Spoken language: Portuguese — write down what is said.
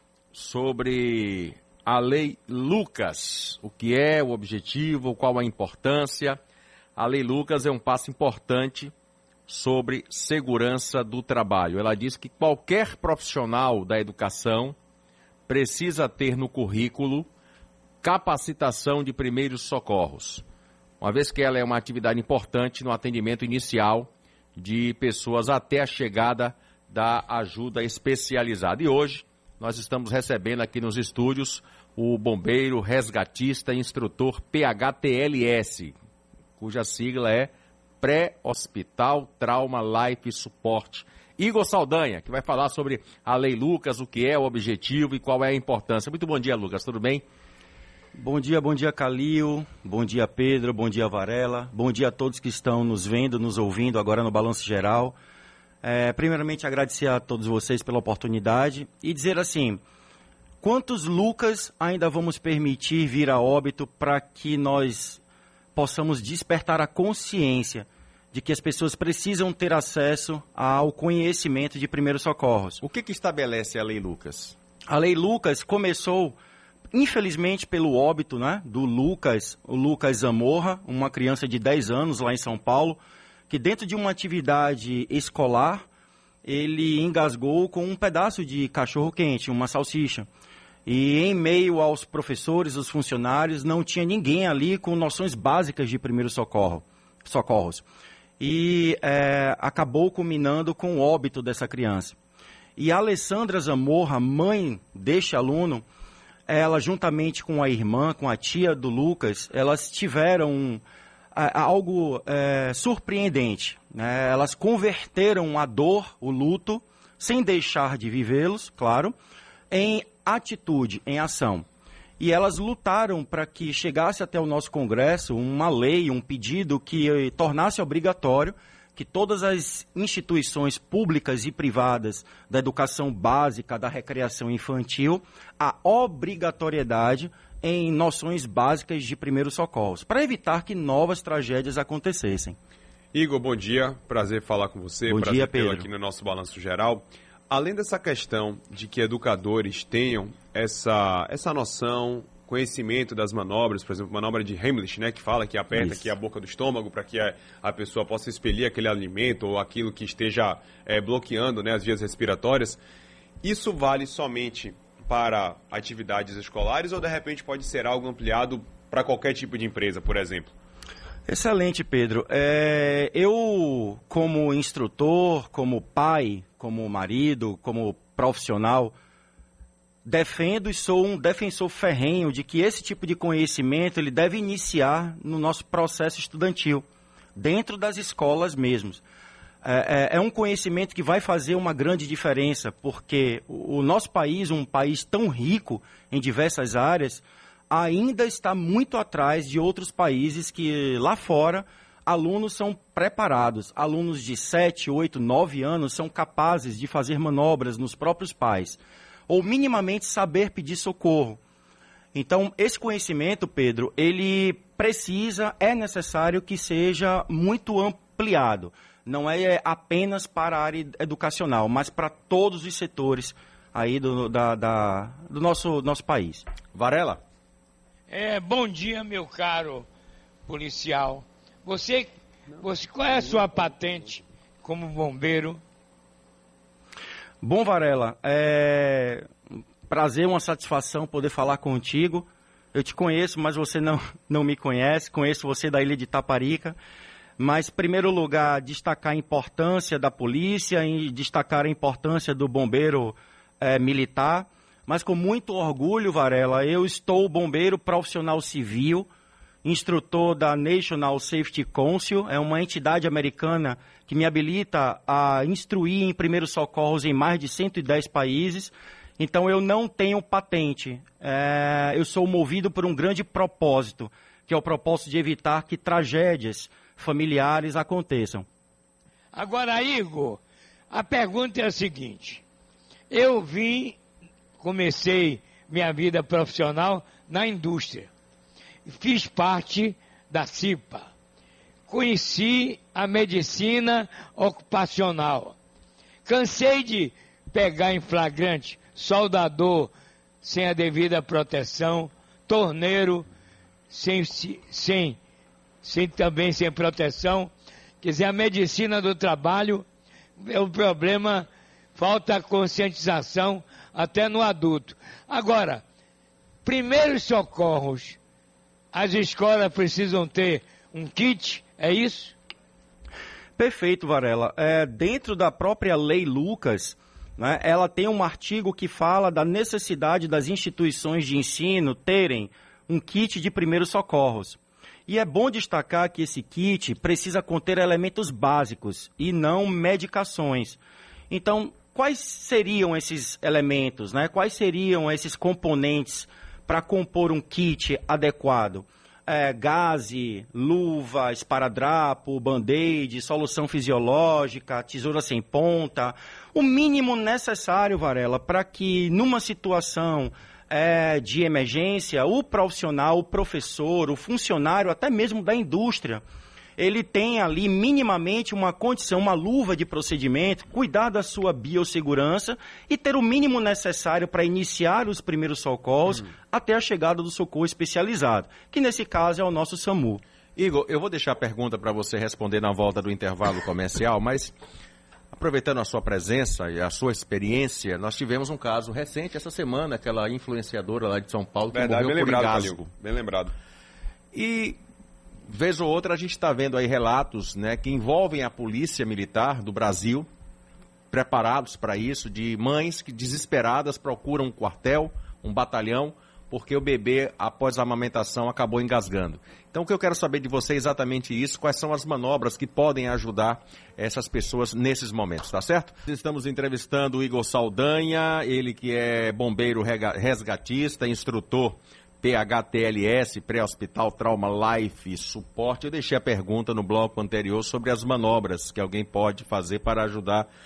sobre a Lei Lucas. O que é, o objetivo, qual a importância. A Lei Lucas é um passo importante sobre segurança do trabalho. Ela diz que qualquer profissional da educação precisa ter no currículo capacitação de primeiros socorros, uma vez que ela é uma atividade importante no atendimento inicial de pessoas até a chegada da ajuda especializada. E hoje nós estamos recebendo aqui nos estúdios o bombeiro resgatista instrutor PHTLS, cuja sigla é Pré-Hospital Trauma Life Support. Igor Saldanha, que vai falar sobre a Lei Lucas, o que é o objetivo e qual é a importância. Muito bom dia, Lucas, tudo bem? Bom dia, bom dia, Calil. Bom dia, Pedro. Bom dia, Varela. Bom dia a todos que estão nos vendo, nos ouvindo agora no Balanço Geral. É, primeiramente, agradecer a todos vocês pela oportunidade e dizer assim: quantos Lucas ainda vamos permitir vir a óbito para que nós possamos despertar a consciência de que as pessoas precisam ter acesso ao conhecimento de primeiros socorros? O que, que estabelece a Lei Lucas? A Lei Lucas começou infelizmente pelo óbito né, do Lucas, o Lucas Zamorra, uma criança de 10 anos lá em São Paulo, que dentro de uma atividade escolar, ele engasgou com um pedaço de cachorro quente, uma salsicha. E em meio aos professores, os funcionários, não tinha ninguém ali com noções básicas de primeiro socorro, socorros. E é, acabou culminando com o óbito dessa criança. E a Alessandra Zamorra, mãe deste aluno, ela juntamente com a irmã, com a tia do Lucas, elas tiveram algo é, surpreendente. Né? Elas converteram a dor, o luto, sem deixar de vivê-los, claro, em atitude, em ação. E elas lutaram para que chegasse até o nosso Congresso uma lei, um pedido que tornasse obrigatório que todas as instituições públicas e privadas da educação básica, da recreação infantil, a obrigatoriedade em noções básicas de primeiros socorros, para evitar que novas tragédias acontecessem. Igor, bom dia. Prazer falar com você. Bom Prazer dia, Pedro. aqui no nosso Balanço Geral. Além dessa questão de que educadores tenham essa, essa noção, conhecimento das manobras, por exemplo, manobra de Heimlich, né, que fala que aperta Isso. aqui a boca do estômago para que a, a, pessoa possa expelir aquele alimento ou aquilo que esteja é, bloqueando né, as vias respiratórias. Isso vale somente para atividades escolares ou de repente pode ser algo ampliado para qualquer tipo de empresa, por exemplo? Excelente, Pedro. É, eu, como instrutor, como pai, como marido, como profissional, defendo e sou um defensor ferrenho de que esse tipo de conhecimento ele deve iniciar no nosso processo estudantil, dentro das escolas mesmos. É, é, é um conhecimento que vai fazer uma grande diferença, porque o, nosso país, um país tão rico em diversas áreas, ainda está muito atrás de outros países que lá fora alunos são preparados. Alunos de 7, 8, 9 anos são capazes de fazer manobras nos próprios pais ou minimamente saber pedir socorro. Então, esse conhecimento, Pedro, ele precisa, é necessário que seja muito ampliado. Não é apenas para a área educacional, mas para todos os setores aí do, da, da, do nosso, nosso país. Varela? É, bom dia, meu caro policial. Você, você qual é a sua patente como bombeiro? Bom, Varela, é prazer, uma satisfação poder falar contigo. Eu te conheço, mas você não, não me conhece. Conheço você da ilha de Taparica. Mas, em primeiro lugar, destacar a importância da polícia e destacar a importância do bombeiro é, militar. Mas com muito orgulho, Varela, eu estou bombeiro profissional civil, instrutor da National Safety Council, é uma entidade americana que me habilita a instruir em primeiros socorros em mais de 110 países. Então eu não tenho patente. É, eu sou movido por um grande propósito, que é o propósito de evitar que tragédias familiares aconteçam. Agora, Igor, a pergunta é a seguinte: eu vim, comecei minha vida profissional na indústria, fiz parte da CIPA, conheci a medicina ocupacional, cansei de pegar em flagrante soldador sem a devida proteção, torneiro sem, sem, sem também sem proteção. Quer dizer, a medicina do trabalho é o problema, falta conscientização até no adulto. Agora, primeiros socorros, as escolas precisam ter um kit, é isso? Perfeito, Varela. É, dentro da própria lei Lucas, né, ela tem um artigo que fala da necessidade das instituições de ensino terem um kit de primeiros socorros. E é bom destacar que esse kit precisa conter elementos básicos e não medicações. Então, quais seriam esses elementos, né? Quais seriam esses componentes para compor um kit adequado? É, gaze, luva, esparadrapo, band-aid, solução fisiológica, tesoura sem ponta. O mínimo necessário, Varela, para que numa situação é, de emergência, o profissional, o professor, o funcionário, até mesmo da indústria, ele tem ali minimamente uma condição, uma luva de procedimento, cuidar da sua biossegurança e ter o mínimo necessário para iniciar os primeiros socorros uhum. até a chegada do socorro especializado, que nesse caso é o nosso SAMU. Igor, eu vou deixar a pergunta para você responder na volta do intervalo comercial, mas Aproveitando a sua presença e a sua experiência, nós tivemos um caso recente essa semana, aquela influenciadora lá de São Paulo que Verdade, morreu bem por lembrado, Calil, bem lembrado. E vez ou outra a gente está vendo aí relatos né, que envolvem a polícia militar do Brasil, preparados para isso, de mães que desesperadas procuram um quartel, um batalhão, porque o bebê, após a amamentação, acabou engasgando. Então, o que eu quero saber de você é exatamente isso, quais são as manobras que podem ajudar essas pessoas nesses momentos, tá certo? Estamos entrevistando o Igor Saldanha, ele que é bombeiro resgatista, instrutor PHTLS, Pré-Hospital Trauma Life Suporte. Eu deixei a pergunta no bloco anterior sobre as manobras que alguém pode fazer para ajudar